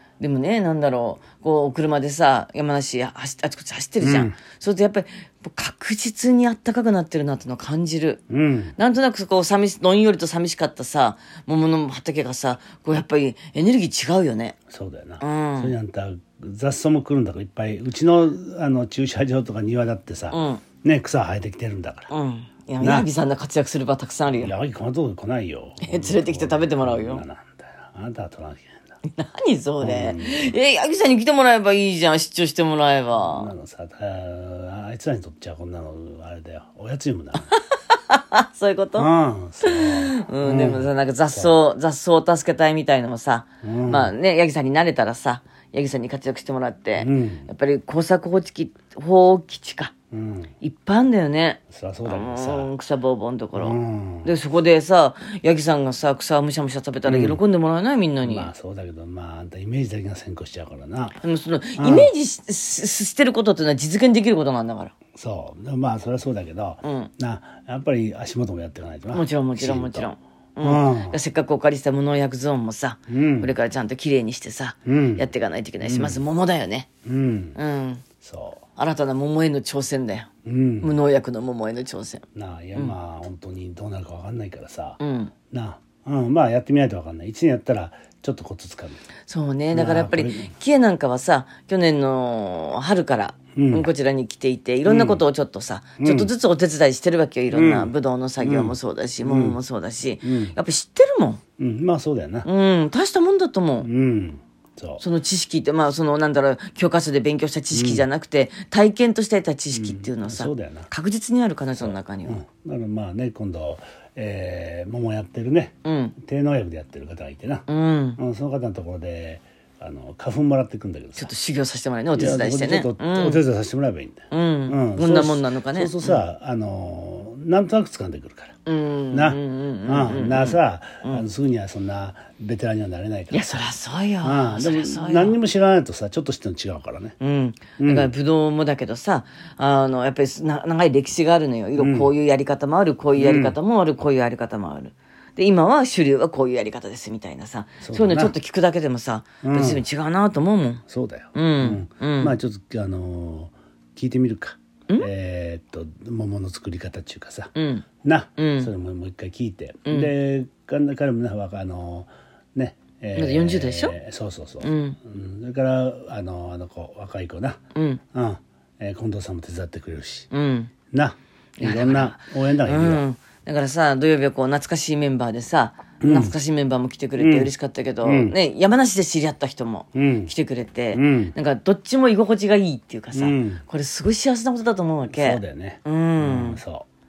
でもね、なんだろう。こう、車でさ、山梨走っあちこち走ってるじゃん。うんそうするとやっぱり、確実にあったかくなってるなっていうのを感じる。うん。なんとなくこう寂し、どんよりと寂しかったさ、桃の畑がさ、こうやっぱりエネルギー違うよね。そうだよな、うんそれにあんた雑草も来るんだからいっぱいうちのあの駐車場とか庭だってさ、ね、草生えてきてるんだから、うん。いや、なヤギさんの活躍する場たくさんあるよ。ヤギこんなとこに来ないよ 連れてきて食べてもらうそよんななんだよあなたは取らなきゃいけないんだ何それ。え、ヤギさんに来てもらえばいいじゃん。出張してもらえこんなば。のさああいつらにとっちゃこんなのあれだよおやつにもなるあ、 そういうことうんそううん、でもさ、なんか雑草、雑草を助けたいみたいのもさ、まあね、ヤギさんに慣れたらさ、ヤギさんに活躍してもらって、うんやっぱり工作放置機、放棄地か。うんいっぱいあんだよね。そりゃそうだけどさうん、草ぼうぼうのところ。うんで、そこでさ、ヤギさんがさ、草をむしゃむしゃ食べたら喜んでもらえない、みんなに。まあそうだけどまああんたイメージだけが先行しちゃうからなでもその、イメージししししてることっていうのは実現できることなんだから。そうでもまあそりゃそうだけど、んなやっぱり足元もやっていかないとなもちろんもちろんもちろん。きちんとうんせっかくお借りした無農薬ゾーンもさ、うんこれからちゃんと綺麗にしてさ、うんやっていかないといけないし、まず桃だよね。うんうん。そ新たな桃への挑戦だよ。ううん無農薬の桃への挑戦。なあいやまあ、本当にどうなるかわかんないからさ、うん。なあ、うん、まあやってみないとわかんない一年やったらちょっとコツつかむそうね。だからやっぱまりあこれ、キエなんかはさ、去年の春から、うんこちらに来ていて、いろんなことをちょっとさ、ちょっとずつお手伝いしてるわけよ。いろんな、うんブドウの作業もそうだし、桃もそうだし、んやっぱ知ってるもん。うんまあそうだよなうん、大したもんだとう思うん、。そうその知識って、まあ、その、なんだろう、教科書で勉強した知識じゃなくて、体験として得た知識っていうのはさ、うんそうだよな確実にある彼女の中には。だからまあね今度、えー、桃やってるね、うん。低農薬でやってる方がいてな、うん。うんその方のところであの花粉もらってくんだけどちょさっと修行させてもらうね、お手伝いしてやね。ちょっとお手伝いさせてもらえばいいんだよ、うん。うん。うどんなもんなのかね。そうそうさ、あのなんとなく掴んでくるから、うん。な、うんうんうんなあさ、あのすぐにはそんなベテランにはなれないかいらや、そりゃそうよ。ああでそりもゃそう何によ。も知らないとさちょっと知ってるの違うからねうん、だからブドウもだけどさあのやっぱりな長い歴史があるのよ色々こういうやり方もあるこういうやり方もある、こういうやり方もあるで今は主流はこういうやり方ですみたいなさそううだないうのちょっと聞くだけでもさ、やっぱり随分違うなと思うもんそうだよ、んうんまあちょっとあのー聞いてみるかえーっと桃の作り方っていうかさ、うんな、うんそれももう一回聞いて、で彼彼もな若あのーねえまだ40代でしょそうそうそう、んうんそれからあのあの子若い子な、うんうんえー近藤さんも手伝ってくれるしうんないろんな応援団がいるよ、うんだからさ土曜日はこう懐かしいメンバーでさ、懐かしいメンバーも来てくれて嬉しかったけど、んね、山梨で知り合った人もうん来てくれて、んなんかどっちも居心地がいいっていうかさ、うんこれすごい幸せなことだと思うわけそうだよねう、うんそ